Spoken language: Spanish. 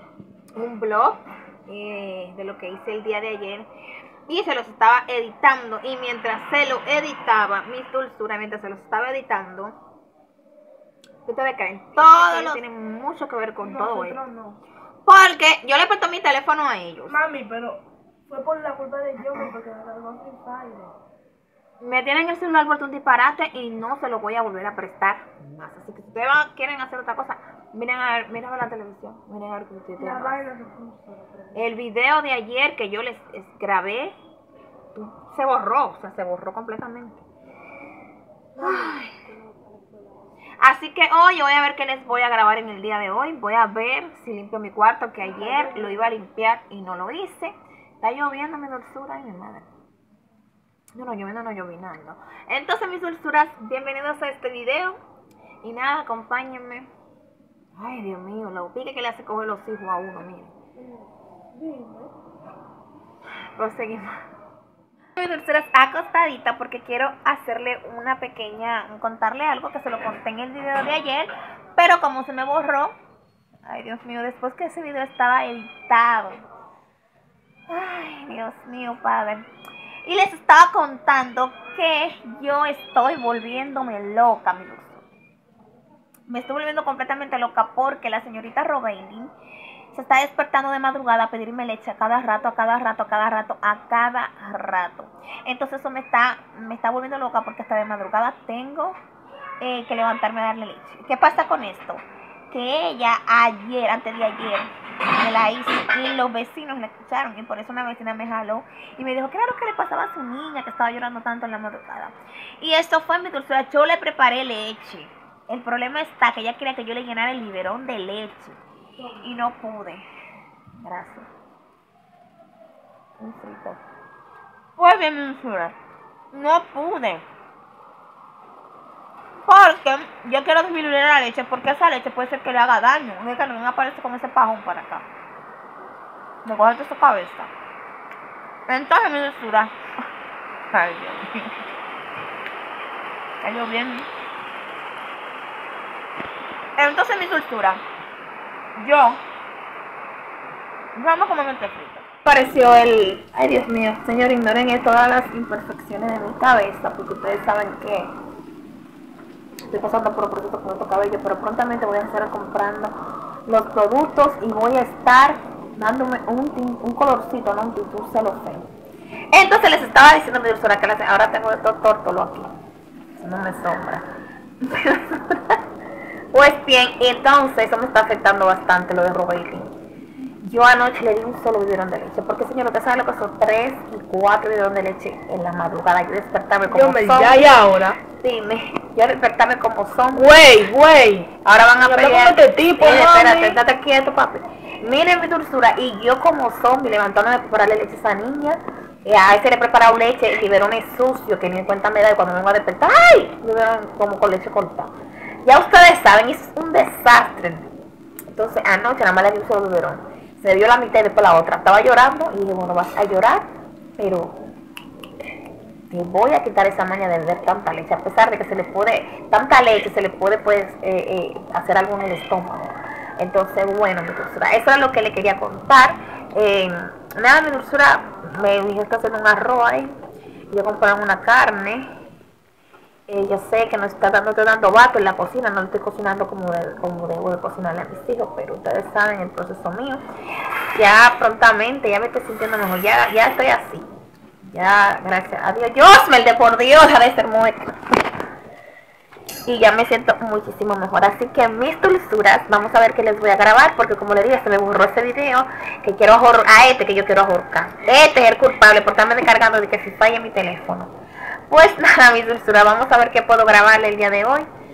un blog eh, de lo que hice el día de ayer y se los estaba editando y mientras se lo editaba, mis dulzuras, mientras se los estaba editando, ustedes creen, todo lo tiene mucho que ver con todo esto. no. Porque yo le presto mi teléfono a ellos. Mami, pero fue por la culpa de yo porque me cargó Free Fire. Me tienen el celular por un disparate y no se lo voy a volver a prestar más. Así que si ustedes van- quieren hacer otra cosa, miren a ver, miren a ver la televisión, miren a ver qué tienen. El video de ayer que yo les les grabé se borró, o sea, se borró completamente. Ay. Así que hoy voy a ver qué les voy a grabar en el día de hoy. Voy a ver si limpio mi cuarto, que ayer lo iba a limpiar y no lo hice. Está lloviendo mi dulzura y mi madre. No, no, lloviendo, no llovinando. Entonces, mis dulzuras, bienvenidos a este video. Y nada, acompáñenme. Ay, Dios mío, lo pique que le hace coger los hijos a uno, miren. Proseguimos. Mi dulzura es acostadita porque quiero hacerle una pequeña, contarle algo que se lo conté en el video de ayer, pero como se me borró, ay Dios mío, después que ese video estaba editado. Ay, Dios mío, padre. Y les estaba contando que yo estoy volviéndome loca, mi. Me estoy volviendo completamente loca porque la señorita Robailin se está despertando de madrugada a pedirme leche a cada rato, a cada rato, a cada rato, a cada rato. Entonces eso me está, me está volviendo loca porque hasta de madrugada tengo eh, que levantarme a darle leche. ¿Qué pasa con esto? Que ella ayer, antes de ayer, me la hizo y los vecinos la escucharon y por eso una vecina me jaló y me dijo, claro que le pasaba a su niña que estaba llorando tanto en la madrugada. Y esto fue mi dulzura, yo le preparé leche. El problema está que ella quería que yo le llenara el biberón de leche y no pude. Gracias. Un frito. Mi dulzura, no pude. Porque yo quiero disminuir la leche, porque esa leche puede ser que le haga daño. Es que no me aparece con ese pajón para acá. Me coge su cabeza. Entonces, mi dulzura. Ay, Dios mío. Entonces, mi dulzura. Yo. Vamos a comerme este frito. Pareció el. Ay, Dios mío. Señor, ignoren todas las imperfecciones de mi cabeza, porque ustedes saben que estoy pasando por un proceso con otro cabello, pero prontamente voy a estar comprando los productos y voy a estar dándome un, tin- un colorcito, no un tinte, un celofán. Entonces les estaba diciendo mi dulzura que ahora tengo estos tórtolos aquí. No me sombra. pues bien, entonces eso me está afectando bastante lo de Robailin. Yo anoche le di un solo biberón de leche, porque señor, usted sabe lo que son tres y cuatro biberones de leche en la madrugada. Yo despertarme como Yo me zombie. ya y ahora. Dime, yo despertarme como son. Güey, güey. Ahora van a pelear. este tipo, Eh, espérate, estate quieto, papi. Miren mi dulzura. Y yo como zombie levantándome a prepararle leche a esa niña. Y a ese le he preparado leche, el biberón es sucio, que ni en cuenta me da y cuando me vengo a despertar, ¡ay! Biberón como con leche cortada. Ya ustedes saben, es un desastre. Entonces anoche nada más le di un solo biberón. Se dio la mitad y después la otra. Estaba llorando y dije, bueno, vas a llorar, pero te voy a quitar esa maña de beber tanta leche, a pesar de que se le puede, tanta leche se le puede pues eh, eh, hacer algo en el estómago. Entonces, bueno, mi dulzura, eso es lo que le quería contar. Eh, nada, mi dulzura, me dije que hacer un arroz ahí. Yo compré una carne. Eh, yo sé que no está estoy dando vato en la cocina, no estoy cocinando como, de- como debo de cocinarle a mis hijos, pero ustedes saben el proceso mío. Ya prontamente, ya me estoy sintiendo mejor, ya, ya estoy así. Ya, gracias a Dios. Dios, de por Dios, ha de ser muerta. Y ya me siento muchísimo mejor. Así que mis dulzuras, vamos a ver qué les voy a grabar. Porque como le dije, se me borró ese video. Que quiero ahorcar. A este que yo quiero ahorcar. Este es el culpable por estarme descargando de que si falla mi teléfono. Pues nada, mis dulzuras, vamos a ver qué puedo grabar el día de hoy.